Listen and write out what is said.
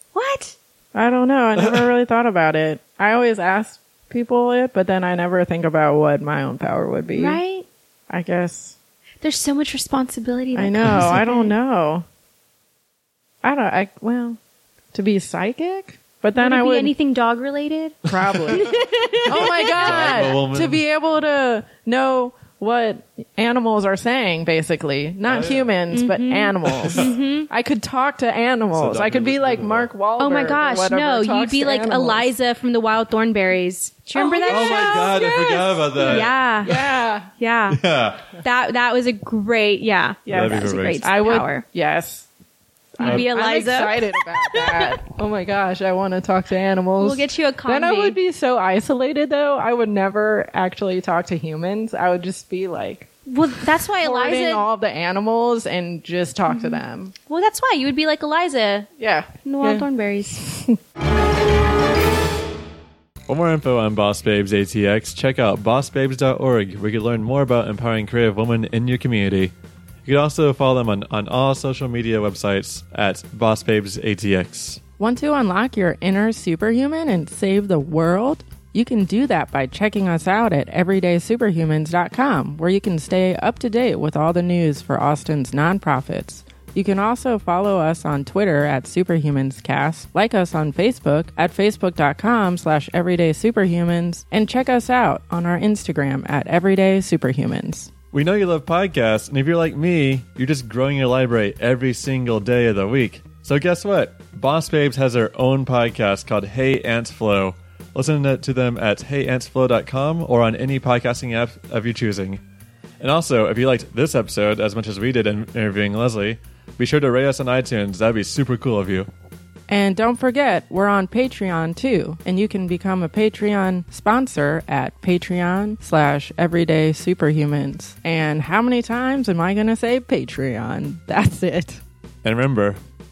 What? I don't know. I never really thought about it. I always ask people it, but then I never think about what my own power would be. Right? I guess. There's so much responsibility. That I know. comes with I don't it. know. I don't. I well, to be psychic, but then I Would it I be would anything dog related? probably. oh my god! To be able to know what animals are saying, basically, not Oh, yeah. humans, but Mm-hmm. animals. I could talk to animals. So I could be like Mark Wahlberg. Oh my gosh, no! You'd be like animals. Eliza from the Wild Thornberrys. Do you remember Oh, that Oh show? my god, I forgot about that. Yeah, Yeah, yeah. Yeah. That that was a great. Yeah, Yeah, that was a perfect. great I would. power. Yes, You'd be I'm Eliza. excited about that. oh my gosh, I want to talk to animals. We'll get you a ComVee. Then I would be so isolated, though. I would never actually talk to humans. I would just be like Well, that's why hoarding Eliza. all the animals and just talk to mm-hmm. them. well, that's why you would be like Eliza Yeah, from the Wild Yeah. Thornberrys. For more info on Boss Babes ATX, check out bossbabes.org, where you can learn more about empowering creative women in your community. You can also follow them on, on all social media websites at Boss Babes ATX. Want to unlock your inner superhuman and save the world? You can do that by checking us out at everydaysuperhumans.com, where you can stay up to date with all the news for Austin's nonprofits. You can also follow us on Twitter at SuperhumansCast, like us on Facebook at facebook.com slash everydaysuperhumans, and check us out on our Instagram at everydaysuperhumans. We know you love podcasts, and if you're like me, you're just growing your library every single day of the week. So guess what? Boss Babes has their own podcast called Hey Ants Flow. Listen to them at heyantsflow.com or on any podcasting app of your choosing. And also, if you liked this episode as much as we did in interviewing Leslie, be sure to rate us on iTunes. That'd be super cool of you. And don't forget, we're on Patreon too, and you can become a Patreon sponsor at Patreon slash Everyday Superhumans. And how many times am I going to say Patreon? That's it. And remember,